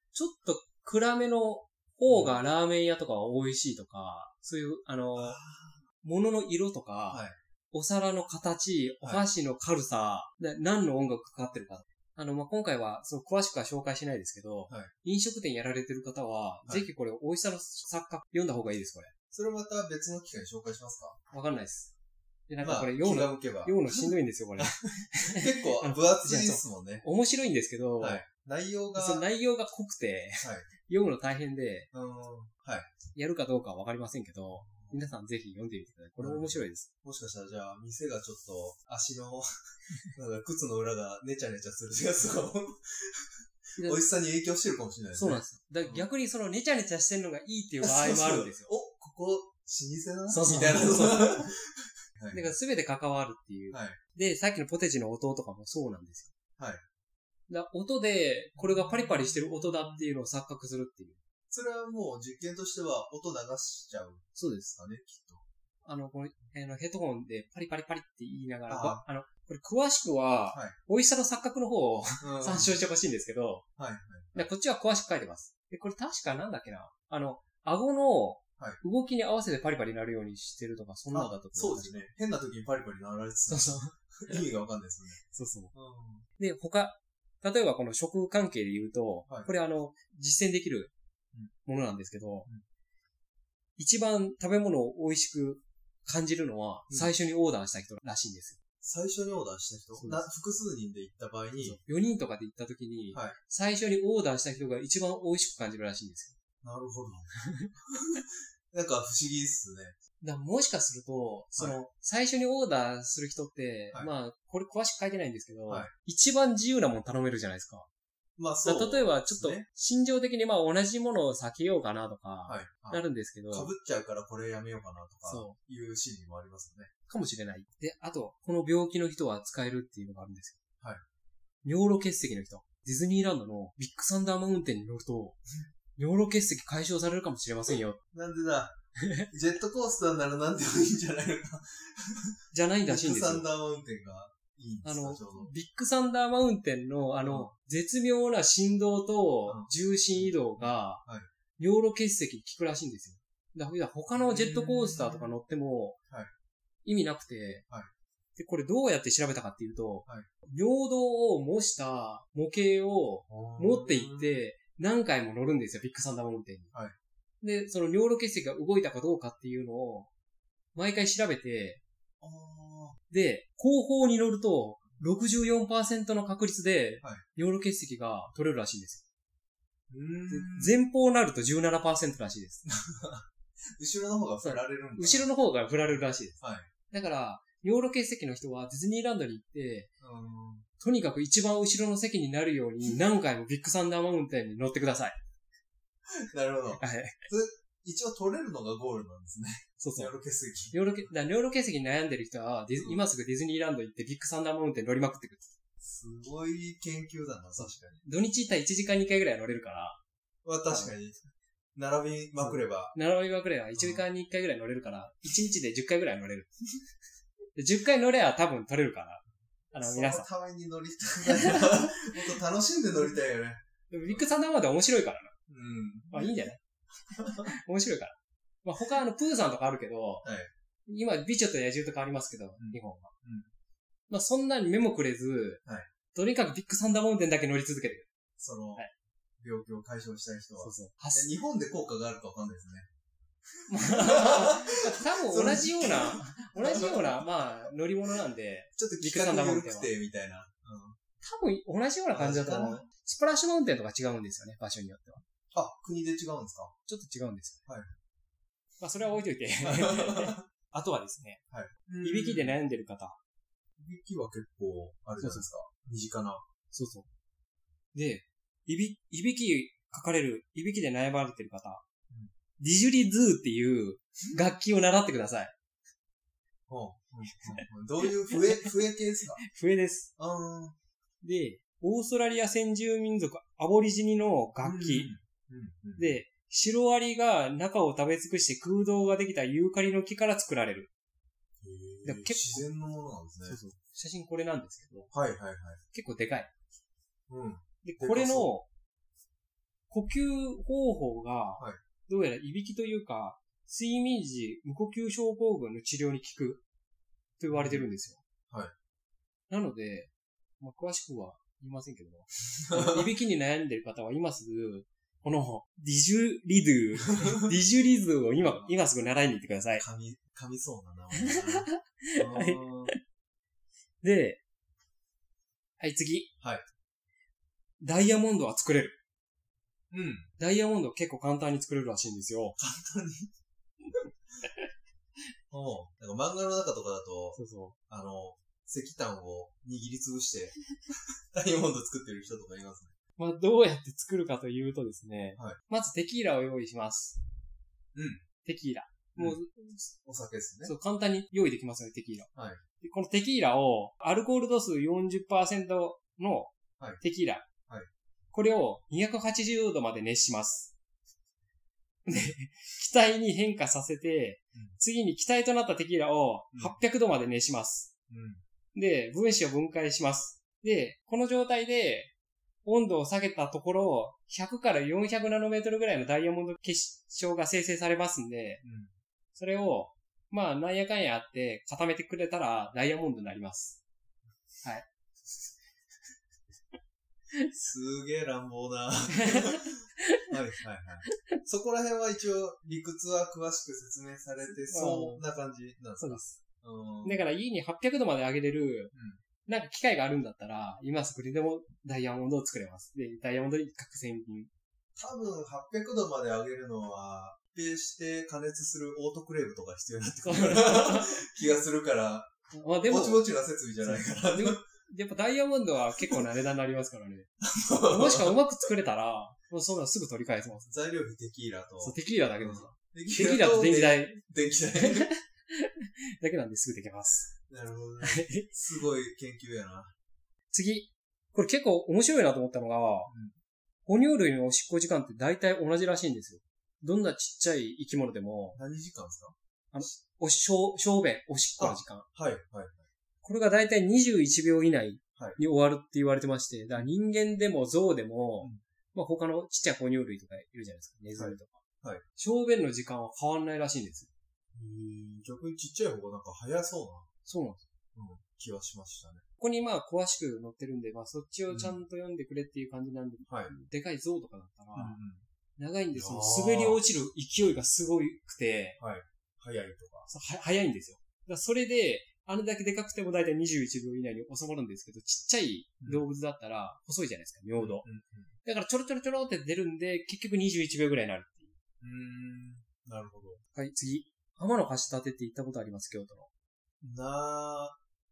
ちょっと暗めの方がラーメン屋とかは美味しいとか、そういう、あの、あ物の色とか、はいお皿の形、お箸の軽さ、で何の音楽かかってるか。あの、まあ、今回は、その詳しくは紹介しないですけど、は飲食店やられてる方は、いぜひこれ、美味しさの作家読んだ方がいいです、これ。それまた別の機会に紹介しますかわかんないです。で、なんかこれ、まあ読気むがの、向けば。読むのしんどいんですよ、これ。結構分厚いですもんね。面白いんですけど、はい。内容が、そのはい。内容が濃くて、読むの大変で、うん。はい。やるかどうかはわかりませんけど、皆さんぜひ読んでみてください。これ面白いです。もしかしたらじゃあ、店がちょっと、足の、 なんか靴の裏がネチャネチャするやつが、美味しさに影響してるかもしれないですそうね。なんです。だから逆にそのネチャネチャしてるのがいいっていう場合もあるんですよ。 そうそうお、ここ、老舗だなそうそうみたいな。そうはいだから全て関わるっていう。はいで、さっきのポテチの音とかもそうなんですよ。はいだから音で、これがパリパリしてる音だっていうのを錯覚するっていう。それはもう実験としては音流しちゃうんでそうです。すかね、きっと。あの、この、えーのヘッドホンでパリパリパリって言いながら、あーばあの、これ詳しくははい、美味しさの錯覚の方をうん参照してほしいんですけど、はいはいでこっちは詳しく書いてます。で、これ確かなんだっけな。あの、顎のはい動きに合わせてパリパリになるようにしてるとか、そんなのだとそうでね。すね。変な時にパリパリなられてたそう。そう。意味がわかんないですね。そうそう。で、他、例えばこの食関係で言うと、はいこれあの、実践できるものなんですけど、うん一番食べ物を美味しく感じるのは、うん最初にオーダーした人らしいんです最初にオーダーしたそ人うなです複数人で行った場合によ。、4人とかで行った時に、はい最初にオーダーした人が一番美味しく感じるらしいんですなるほど。 なんか不思議っすね。よ。だからもしかすると、その、最初にオーダーする人って、はいまあ、これ詳しく書いてないんですけど、はい一番自由なもん頼めるじゃないですか。まあだそうから。例えば、ちょっとね、心情的にまあ同じものを避けようかなとか、はい。なるんですけど、かぶっちゃうからこれやめようかなとか、そう。いう心理もありますよね。かもしれない。で、あと、この病気の人は使えるっていうのがあるんですよ。はい。尿路結石の人。ディズニーランドのビッグサンダーマウンテンに乗ると、尿路結石解消されるかもしれませんよ。なんでだ。 ジェットコースターならなんでもいいんじゃないのか。じゃないビらしいッんグですよサン。ダーマウンテンがいいんであすか、のちょうど。、ビッグサンダーマウンテンの、あうんの、絶妙な振動とうん重心移動がは、尿路結石に効くらしいんですよ。だから他のジェットコースターとか乗ってもは、意味なくてはい、で、これどうやって調べたかっていうとはい、尿道を模した模型を持って行っ。て、何回も乗るんですよ、ビッグサンダーマウンテンに。はで、その尿路結石が動いたかどうかっていうのを、毎回調べて、あで、後方に乗ると、64%の確率ではい、尿路結石が取れるらしいんですーうーんよ。前方になると17%らしいです。後ろの方が振られるんだ。後ろの方が振られるらしいです。はいだから、尿路結石の人はディズニーランドに行って、うーんとにかく一番後ろの席になるように何回もビッグサンダーマウンテンに乗ってください。なるほど。はい。一応取れるのがゴールなんですね。 そうそう。ロケ石。尿路けだから尿路結石に悩んでる人は、ディズうん今すぐディズニーランド行ってビッグサンダーマウンテン乗りまくってくる。すごい研究だな、確かに。土日行ったら1時間2回ぐらい乗れるから、まあ確かに。並びまくれば。並びまくれば1時間に1回ぐらい乗れるから、1日で10回ぐらい乗れる。 で10回乗れば多分取れるから。あの、皆さん。そのために乗りたいな。も っと楽しんで乗りたいよね。でもビッグサンダーマウンテン面白いからな。うん。まあいいんじゃない面白いから。まあ他あの、プーさんとかあるけど、い今、美女と野獣とかありますけど、ん日本は。うんまあそんなに目もくれず、はいとにかくビッグサンダーマウンテンだけ乗り続けてる。そのは、病気を解消したい人は。そうで そう。発日本で効果があるかわかんないですね。多分同じような、同じよ うな、まあ、乗り物なんで、ちょっと企画緩くて、みたいな。多分同じような感じだと思同じう。スプラッシュマウンテンとか違うんですよね、場所によっては。あ、国で違うんです かちょっと違うんですよ、はいまあ、それは置いといて。 あとはですね、いびきで。悩んでる方。いびきは結構、あれじゃないですか。身近な。そうそう。で、いび、いびき書かれる、いびきで悩まれてる方。うんディジュリズーっていう楽器を習ってください。うんうんうんどういう笛、笛系ですか笛です。うん。で、オーストラリア先住民族アボリジニの楽器。うん。うんうん、で、シロアリが中を食べ尽くして空洞ができたユーカリの木から作られる。へーでも結構自然のものなんですね。そうそう。写真これなんですけど、はいはいはい。結構でかい。うん。で、かそうこれの、呼吸方法がはい、どうやらいびきというか、睡眠時無呼吸症候群の治療に効くと言われてるんですよ。はい。なので、まあ、詳しくは言いませんけども、 あのいびきに悩んでる方は今すぐ、この、ディジュリド ゥ、ディジュリズを今、今すぐ習いに行ってください。噛み、噛みそうな 名前だな。うんで、はい、次。はい。ダイヤモンドは作れる。うん。ダイヤモンドは結構簡単に作れるらしいんですよ。おうなんか漫画の中とかだと、そうそあの、石炭を握りつぶ して、ダイヤモンド作ってる人とかいますね。う。まあ、どうやって作るかというとですね。はいまずテキーラを用意します。うん。テキーラ。もう、お酒ですね。そう、簡単に用意できますよね、テキーラ。はいでこのテキーラを、アルコール度数40%のはいテキーラ。はいこれを280度まで熱します。で、気体に変化させて、うん次に気体となったテキーラを800度まで熱します。うん。で、分子を分解します。で、この状態で、温度を下げたところ、100から400ナノメートルぐらいのダイヤモンド結晶が生成されますんで、うん。それを、まあ、なんやかんやあって固めてくれたらダイヤモンドになります。すげえ乱暴 な。はいはいはい。そこら辺は一応理屈は詳しく説明されてそうな感じなんですそうかです。うんだから家に800度まで上げれるん、なんか機械があるんだったら、今すぐにでもダイヤモンドを作れます。で、ダイヤモンド一攫千金。多分800度まで上げるのは、一平して加熱するオートクレーブとか必要になってくる気がするから、 まあでももち、もちな設備じゃないから。でも、やっぱダイヤモンドは結構な値段になりますからね。もしかうまく作れたら、もうそんなのすぐ取り返せます。材料費テキーラと。そう、テキーラだけです。テテキーラと電気。代電気代。だけなんですぐできます。なるほどね。すごい研究やな。次。これ結構面白いなと思ったのが、哺乳類のおしっこ時間って大体同じらしいんですよ。どんなちっちゃい生き物でも、何時間ですかおし、小小便、おしっこの時間。はい、はい。これが大体21秒以内はいに終わるって言われてまして、だから人間でも象でも、うんまあ他のちっちゃい哺乳類とかいるじゃないですか、ネズミとか。はいはい小便の時間は変わんないらしいんですよ。うん逆にちっちゃい方がなんか早そうなそうなんです。気はしましたね。ここにまあ詳しく載ってるんで、まあそっちをちゃんと読んでくれっていう感じなんで、はい。でかい象とかだったら、うん長いんですよあ。ー滑り落ちる勢いがすごくて、早いとか。そうは早いんですよ。だからそれで、あれだけでかくても大体21秒以内に収まるんですけど、ちっちゃい動物だったら細いじゃないですか、尿道。うんうんだからちょろちょろちょろって出るんで、結局21秒ぐらいになるっていうーん、なるほど。う。はい、次。天の橋立てって行ったことあります、京都の。な